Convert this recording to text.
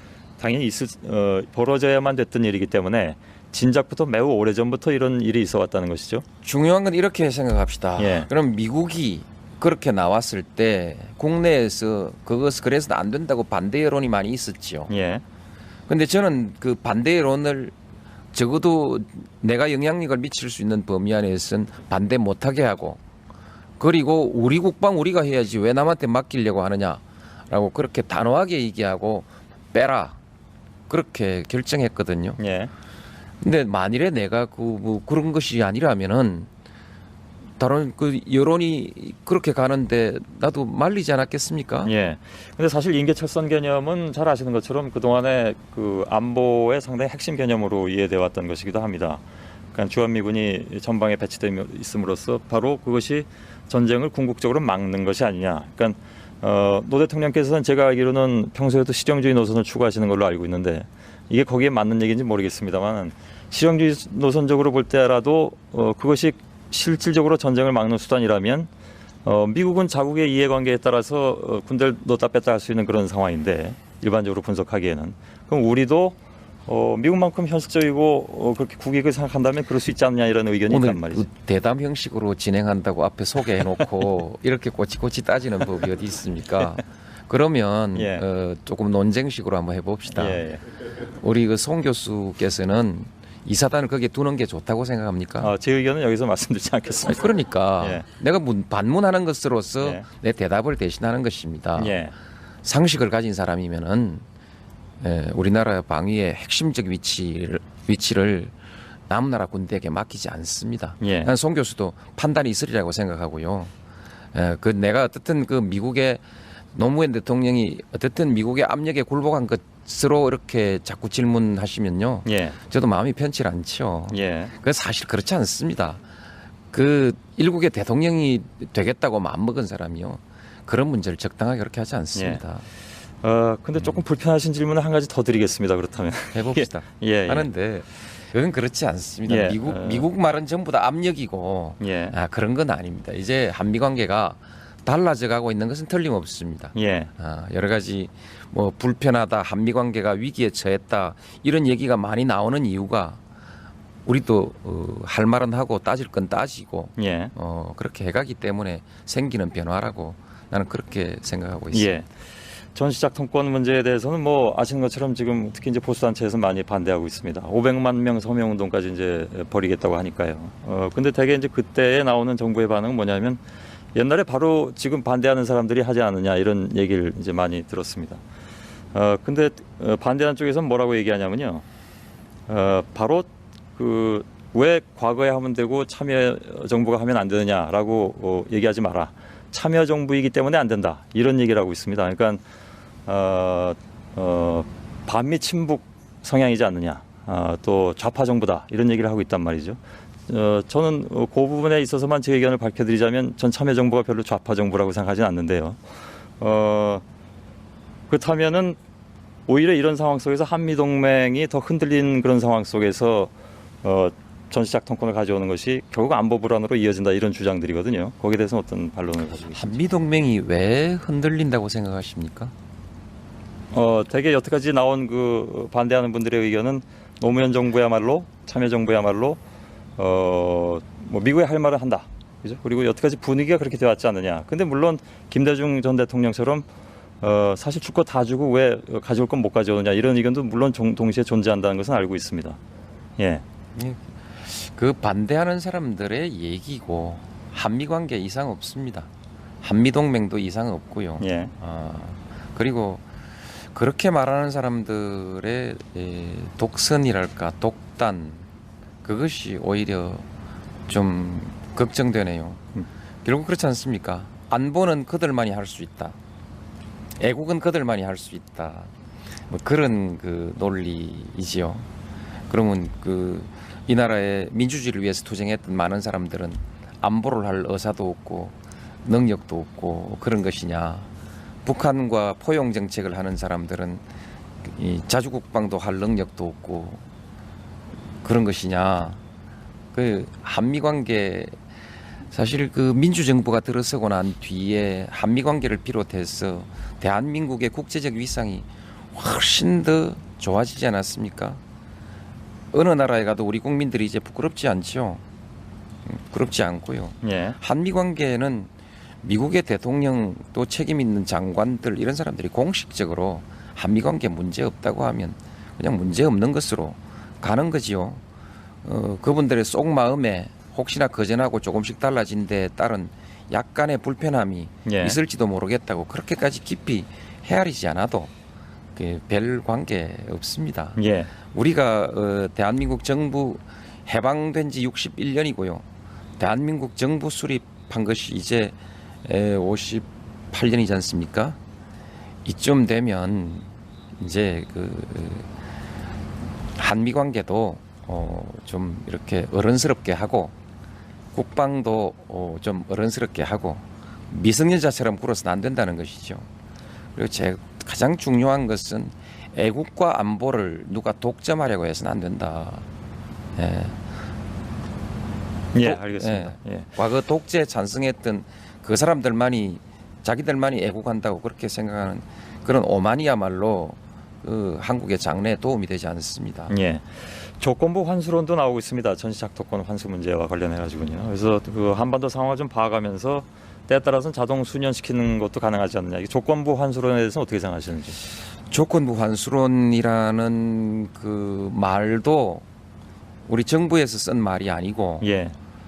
당연히 있을, 어, 벌어져야만 됐던 일이기 때문에 진작부터 매우 오래 전부터 이런 일이 있어 왔다는 것이죠. 중요한 건 이렇게 생각합시다. 예. 그럼 미국이 그렇게 나왔을 때 국내에서 그것 그래서 안 된다고 반대 여론이 많이 있었지요. 예. 근데 저는 그 반대 여론을 적어도 내가 영향력을 미칠 수 있는 범위 안에서는 반대 못하게 하고 그리고 우리 국방 우리가 해야지 왜 남한테 맡기려고 하느냐라고 그렇게 단호하게 얘기하고 빼라 그렇게 결정했거든요. 예. 근데 만일에 내가 그 뭐 그런 것이 아니라면은 다른 그 여론이 그렇게 가는데 나도 말리지 않았겠습니까? 예. 근데 사실 인계철선 개념은 잘 아시는 것처럼 그동안에 그 안보의 상당히 핵심 개념으로 이해돼 왔던 것이기도 합니다. 그러니까 주한미군이 전방에 배치되어 있음으로써 바로 그것이 전쟁을 궁극적으로 막는 것이 아니냐. 그러니까 어, 노 대통령께서는 제가 알기로는 평소에도 실용주의 노선을 추구하시는 걸로 알고 있는데 이게 거기에 맞는 얘기인지 모르겠습니다만 실용주의 노선적으로 볼 때라도 어, 그것이 실질적으로 전쟁을 막는 수단이라면 어, 미국은 자국의 이해관계에 따라서 어, 군대를 넣다 뺐다 할 수 있는 그런 상황인데 일반적으로 분석하기에는. 그럼 우리도 어, 미국만큼 현실적이고 어, 그렇게 국익을 생각한다면 그럴 수 있지 않냐 이런 의견이 있단 말이죠. 그 대담 형식으로 진행한다고 앞에 소개해놓고 이렇게 꼬치꼬치 따지는 법이 어디 있습니까? 그러면 예. 어, 조금 논쟁식으로 한번 해봅시다. 예, 예. 우리 그 송 교수께서는 이사단을 거기에 두는 게 좋다고 생각합니까? 어, 제 의견은 여기서 말씀드리지 않겠습니다. 그러니까 예. 내가 문, 반문하는 것으로서 예. 내 대답을 대신하는 것입니다. 예, 상식을 가진 사람이면은 예, 우리나라 방위의 핵심적 위치를 위치를 남나라 군대에게 맡기지 않습니다. 예. 난송 교수도 판단이 있으리라고 생각하고요. 예, 그 내가 어떻든 그 미국의 노무현 대통령이 어떻든 미국의 압력에 굴복한 것으로 이렇게 자꾸 질문하시면요, 예, 저도 마음이 편치 않죠. 예, 그 사실 그렇지 않습니다. 그 일국의 대통령이 되겠다고 마음먹은 사람이요. 그런 문제를 적당하게 그렇게 하지 않습니다. 어, 근데 조금 불편하신 질문을 한 가지 더 드리겠습니다. 그렇다면. 해봅시다. 예, 예. 하는데 그건 그렇지 않습니다. 예, 미국 어. 미국 말은 전부 다 압력이고 예, 아, 그런 건 아닙니다. 이제 한미 관계가 달라져 가고 있는 것은 틀림없습니다. 예, 아, 여러 가지 뭐 불편하다, 한미 관계가 위기에 처했다 이런 얘기가 많이 나오는 이유가 우리도 어, 할 말은 하고 따질 건 따지고 예. 어, 그렇게 해가기 때문에 생기는 변화라고 나는 그렇게 생각하고 있습니다. 예. 전시작 통권 문제에 대해서는 뭐 아시는 것처럼 지금 특히 이제 보수 단체에서 많이 반대하고 있습니다. 500만 명 서명 운동까지 이제 벌이겠다고 하니까요. 어 근데 대개 이제 그때에 나오는 정부의 반응은 뭐냐면 옛날에 바로 지금 반대하는 사람들이 하지 않느냐 이런 얘기를 이제 많이 들었습니다. 어 근데 어, 반대하는 쪽에서는 뭐라고 얘기하냐면요. 어 바로 그 왜 과거에 하면 되고 참여 정부가 하면 안 되느냐라고 어, 얘기하지 마라. 참여 정부이기 때문에 안 된다. 이런 얘기를 하고 있습니다. 그러니까 어, 어, 반미 친북 성향이지 않느냐. 아, 또 좌파 정부다. 이런 얘기를 하고 있단 말이죠. 어, 저는 어, 그 부분에 있어서만 제 의견을 밝혀드리자면 전 참여 정부가 별로 좌파 정부라고 생각하지는 않는데요. 어, 그렇다면은 오히려 이런 상황 속에서 한미 동맹이 더 흔들린 그런 상황 속에서 어, 전시작 통권을 가져오는 것이 결국 안보 불안으로 이어진다 이런 주장들이거든요. 거기에 대해서는 어떤 반론을 가지고 계십니까? 한미 동맹이 왜 흔들린다고 생각하십니까? 어, 대개 여태까지 나온 그 반대하는 분들의 의견은 노무현 정부야말로 참여 정부야말로 어, 뭐 미국에 할 말을 한다. 그죠? 그리고 여태까지 분위기가 그렇게 되어 왔지 않느냐. 근데 물론 김대중 전 대통령처럼 어, 사실 줄 거 다 주고 왜 가져올 건 못 가져오느냐 이런 의견도 물론 종- 동시에 존재한다는 것은 알고 있습니다. 예. 예. 그 반대하는 사람들의 얘기고 한미 관계 이상 없습니다. 한미 동맹도 이상 없고요. 예. 아, 그리고 그렇게 말하는 사람들의 예, 독선이랄까 독단 그것이 오히려 좀 걱정되네요. 음. 결국 그렇지 않습니까? 안보는 그들만이 할 수 있다. 애국은 그들만이 할 수 있다. 뭐 그런 그 논리이지요. 그러면 그 이 나라의 민주주의를 위해서 투쟁했던 많은 사람들은 안보를 할 의사도 없고 능력도 없고 그런 것이냐. 북한과 포용 정책을 하는 사람들은 이 자주국방도 할 능력도 없고 그런 것이냐. 그 한미 관계 사실 그 민주정부가 들어서고 난 뒤에 한미 관계를 비롯해서 대한민국의 국제적 위상이 훨씬 더 좋아지지 않았습니까? 어느 나라에 가도 우리 국민들이 이제 부끄럽지 않죠. 음, 부끄럽지 않고요. 예. 한미 관계는 미국의 대통령 또 책임 있는 장관들 이런 사람들이 공식적으로 한미 관계 문제 없다고 하면 그냥 문제 없는 것으로 가는 거지요. 어, 그분들의 속 마음에 혹시나 거전하고 조금씩 달라진 데에 따른 약간의 불편함이 예. 있을지도 모르겠다고 그렇게까지 깊이 헤아리지 않아도 그별 관계 없습니다. 예. 우리가 어, 대한민국 정부 해방된 지 61년이고요. 대한민국 정부 수립한 것이 이제 에, 58년이지 않습니까? 이쯤 되면 이제 그 한미 관계도 어, 좀 이렇게 어른스럽게 하고 국방도 어, 좀 어른스럽게 하고 미성년자처럼 굴어서는 안 된다는 것이죠. 그리고 제 가장 중요한 것은 애국과 안보를 누가 독점하려고 해서는 안 된다. 예. 예, 또- 알겠습니다. 예. 과거 독재 찬성했던 그 사람들만이 자기들만이 애국한다고 그렇게 생각하는 그런 오만이야말로 그 한국의 장래에 도움이 되지 않습니다. 예. 조건부 환수론도 나오고 있습니다. 전시작도권 환수 문제와 관련해 가지고요. 그래서 그 한반도 상황을 좀 봐가면서 때에 따라서는 자동 수년시키는 것도 가능하지 않느냐. 이 조건부 환수론에 대해서는 어떻게 생각하시는지. 조건부 환수론이라는 그 말도 우리 정부에서 쓴 말이 아니고 예.